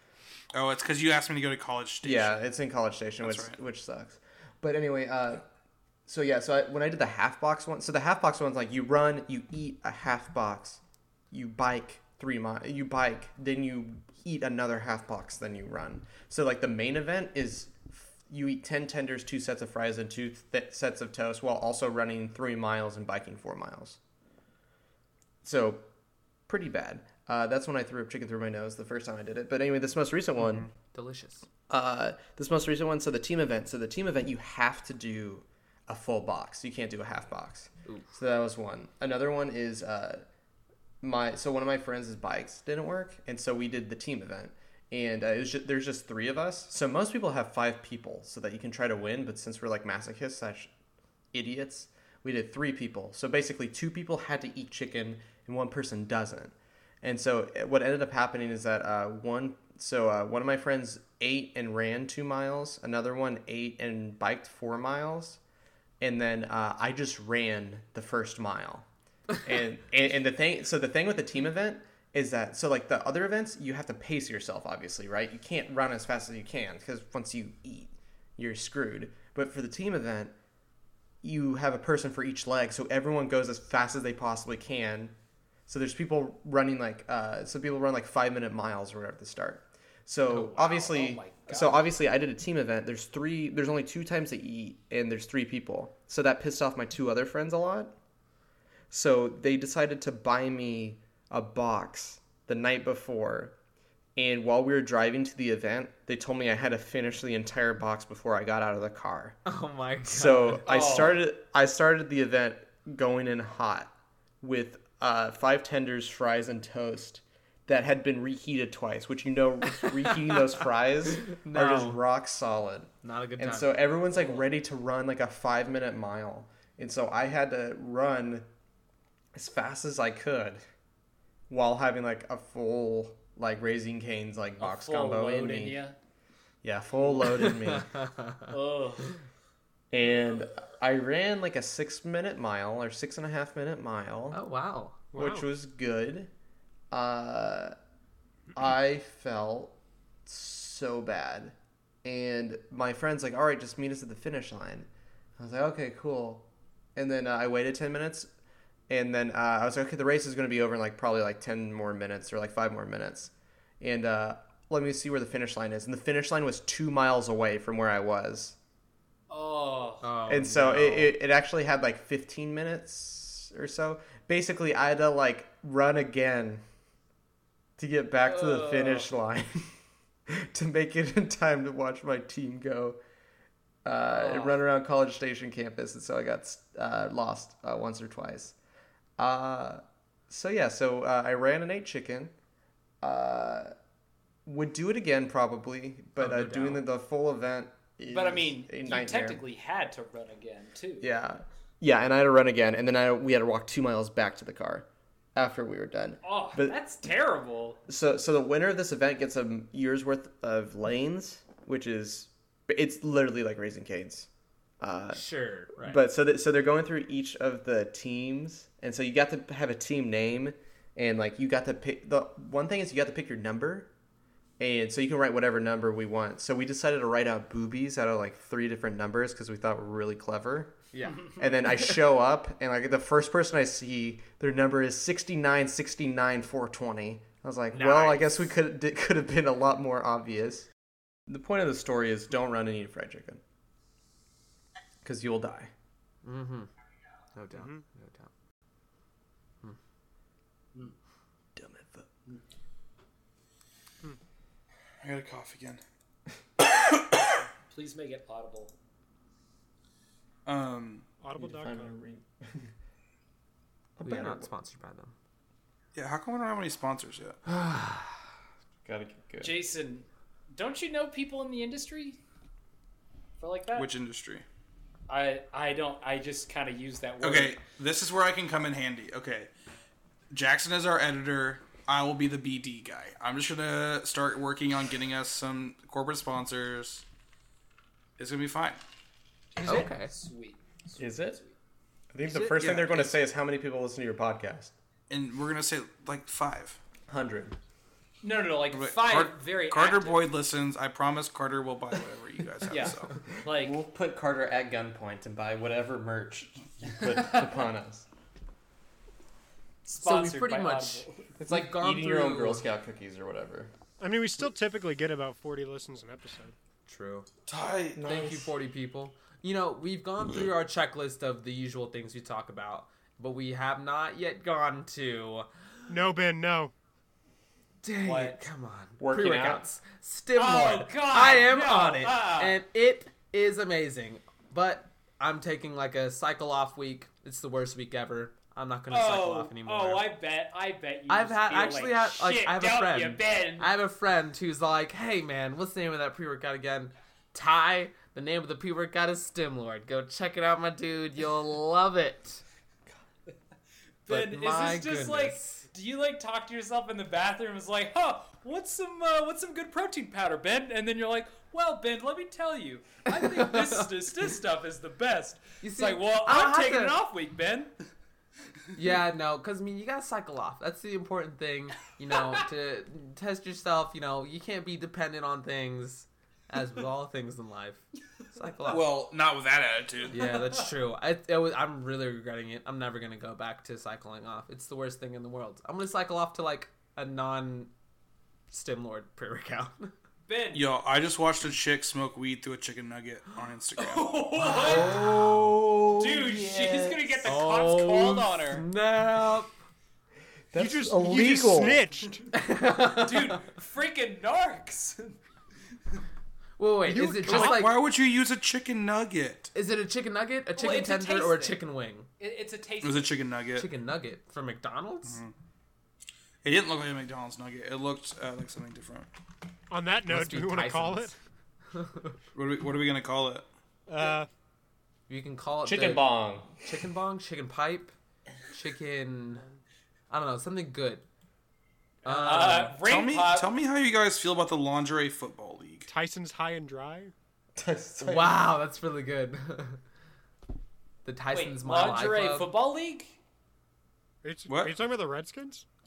Oh, it's because you asked me to go to college station. yeah, it's in College Station, which right. which sucks. But anyway, uh, so yeah, so I, when I did the half box one, so the half box one's like you run, you eat a half box, you bike three miles, you bike, then you eat another half box, then you run. So like the main event is you eat ten tenders, two sets of fries, and two th- sets of toast, while also running three miles and biking four miles. So pretty bad. Uh, that's when I threw up chicken through my nose the first time I did it. But anyway, this most recent one Mm-hmm. Delicious. uh, this most recent one, so the team event. So the team event, you have to do a full box. You can't do a half box. So that was one. Another one is uh, my. So one of my friends' bikes didn't work, and so we did the team event. And uh, it was just, there's just three of us. So most people have five people, so that you can try to win. But since we're like masochists slash idiots, we did three people. So basically, two people had to eat chicken, and one person doesn't. And so eh, what ended up happening is that uh, one, so uh, one of my friends ate and ran two miles. Another one ate and biked four miles, and then uh, I just ran the first mile. And, and and the thing, so the thing with the team event is that so like the other events, you have to pace yourself, obviously, right? You can't run as fast as you can because once you eat, you're screwed. But for the team event, you have a person for each leg, so everyone goes as fast as they possibly can. So there's people running like uh, some people run like five minute miles or whatever at the start. So Oh obviously, my so obviously I did a team event. There's three. There's only two times to eat, and there's three people. So that pissed off my two other friends a lot. So they decided to buy me a box the night before. And while we were driving to the event, they told me I had to finish the entire box before I got out of the car. Oh my god. So I Oh. started I started the event going in hot with uh, five tenders, fries, and toast that had been reheated twice, which you know reheating those fries are No. just rock solid. Not a good And time. so everyone's like ready to run like a five minute mile. And so I had to run as fast as I could while having like a full like raising canes like box Full combo in load me. in ya. Yeah, full load in me. Oh, and I ran like a six minute mile or six and a half minute mile. oh wow. which was good. Uh, I felt so bad, and my friend's like, "All right, just meet us at the finish line." I was like, "Okay, cool," and then uh, I waited ten minutes, and then uh, I was like, "Okay, the race is going to be over in like probably like ten more minutes or like five more minutes," and uh, let me see where the finish line is, and the finish line was two miles away from where I was Oh, Oh, and so no. it, it, it actually had like 15 minutes or so basically i had to like run again to get back to the finish line to make it in time to watch my team go uh, and run around college station campus and so i got uh, lost uh, once or twice uh, so yeah so uh, i ran an eight chicken uh, would do it again probably but Oh, no uh, doing the, doubt. the full event is but I mean, a you nightmare. technically had to run again too. Yeah. Yeah, and I had to run again, and then I, we had to walk two miles back to the car after we were done. Oh, But- that's terrible. So, so the winner of this event gets a year's worth of lanes, which is it's literally like raising canes. Uh, sure, right. but so that so they're going through each of the teams, and so you got to have a team name, and like you got to pick the one thing is you got to pick your number, and so you can write whatever number we want. So we decided to write out boobies out of like three different numbers because we thought were really clever yeah. and then I show up, and like the first person I see, their number is sixty nine sixty nine four twenty. I was like, well, I guess we could it could have been a lot more obvious. The point of the story is don't run and eat a fried chicken because you'll die. Mm-hmm. No doubt. Mm-hmm. No doubt. Dumb it, but- I gotta cough again. Please make it audible. Um, Audible.com. We are not sponsored by them. yeah, how come we don't have any sponsors yet? Gotta get good. Jason, don't you know people in the industry? For like that, Which industry? I I don't. I just kind of use that word. Okay, this is where I can come in handy. Okay, Jackson is our editor. I will be the BD guy. I'm just gonna start working on getting us some corporate sponsors. It's gonna be fine. Okay. Sweet. Is it? I think the it? first Yeah, thing they're going to say is how many people listen to your podcast. And we're gonna say like five. Hundred. No, no, no. Like But five Car- very Carter active- Boyd listens. I promise Carter will buy whatever you guys have. Yeah. So Like put Carter at gunpoint and buy whatever merch you put upon us. So sponsored we pretty by much Audible. It's like gone eating your own through- Girl Scout cookies or whatever. I mean, we still typically get about 40 listens an episode. True. tight. Thank you, 40 people. You know, we've gone through our checklist of the usual things we talk about, but we have not yet gone to. No, Ben, no. Dang What? it, come on. Working Pre-workouts. Stim Oh, one. God, I am no, on it. ah. And it is amazing. But I'm taking like a cycle off week. It's the worst week ever. I'm not going to cycle Oh, off anymore. oh, I bet, I bet you. I've just had feel actually like, had like shit, I have don't a friend. You, ben. I have a friend who's like, "Hey man, what's the name of that pre-workout again?" Ty. The name of the pre-workout is Stimlord. Go check it out, my dude. You'll love it. Ben, But is my this just goodness. like? Do you like talk to yourself in the bathroom? Is like, huh? What's some uh, what's some good protein powder, Ben? And then you're like, well, Ben, let me tell you, I think this this, this stuff is the best. You it's see, like, well, I'll I'm have taking to- an off week, Ben. Yeah, no, because I mean, you gotta cycle off. That's the important thing, you know, to test yourself. You know, you can't be dependent on things, as with all things in life. Cycle off. Well, not with that attitude. yeah, that's true. I, it was, I'm really regretting it. I'm never gonna go back to cycling off. It's the worst thing in the world. I'm gonna cycle off to like a non Stimlord pre workout. Ben, Yo, I just watched a chick smoke weed through a chicken nugget on Instagram. what? Oh, Dude, she's gonna get the Oh, cops called on her. snap! You just, illegal. you just snitched. Dude, freaking narcs. Wait, wait, You is it caught- just Like, like why would you use a chicken nugget? is it a chicken nugget, a chicken it's a tender, taste or a thing. chicken wing? It, it's a taste. It was a chicken nugget. Chicken nugget from McDonald's. Mm-hmm. It didn't look like a McDonald's nugget. It looked uh, like something different. On that note, Must Uh, do be we want to call it? Tyson's. What are we, what are we gonna call it? Uh, You can call it Chicken the- bong. chicken bong, chicken pipe, chicken. I don't know, something good. Um, uh, Tell rain me, pop. tell me how you guys feel about the lingerie football league. Tyson's High and Dry? wow, that's really good. the Tyson's Wait, Model Eye lingerie Club. football league? Are you, What? are you talking about the Redskins?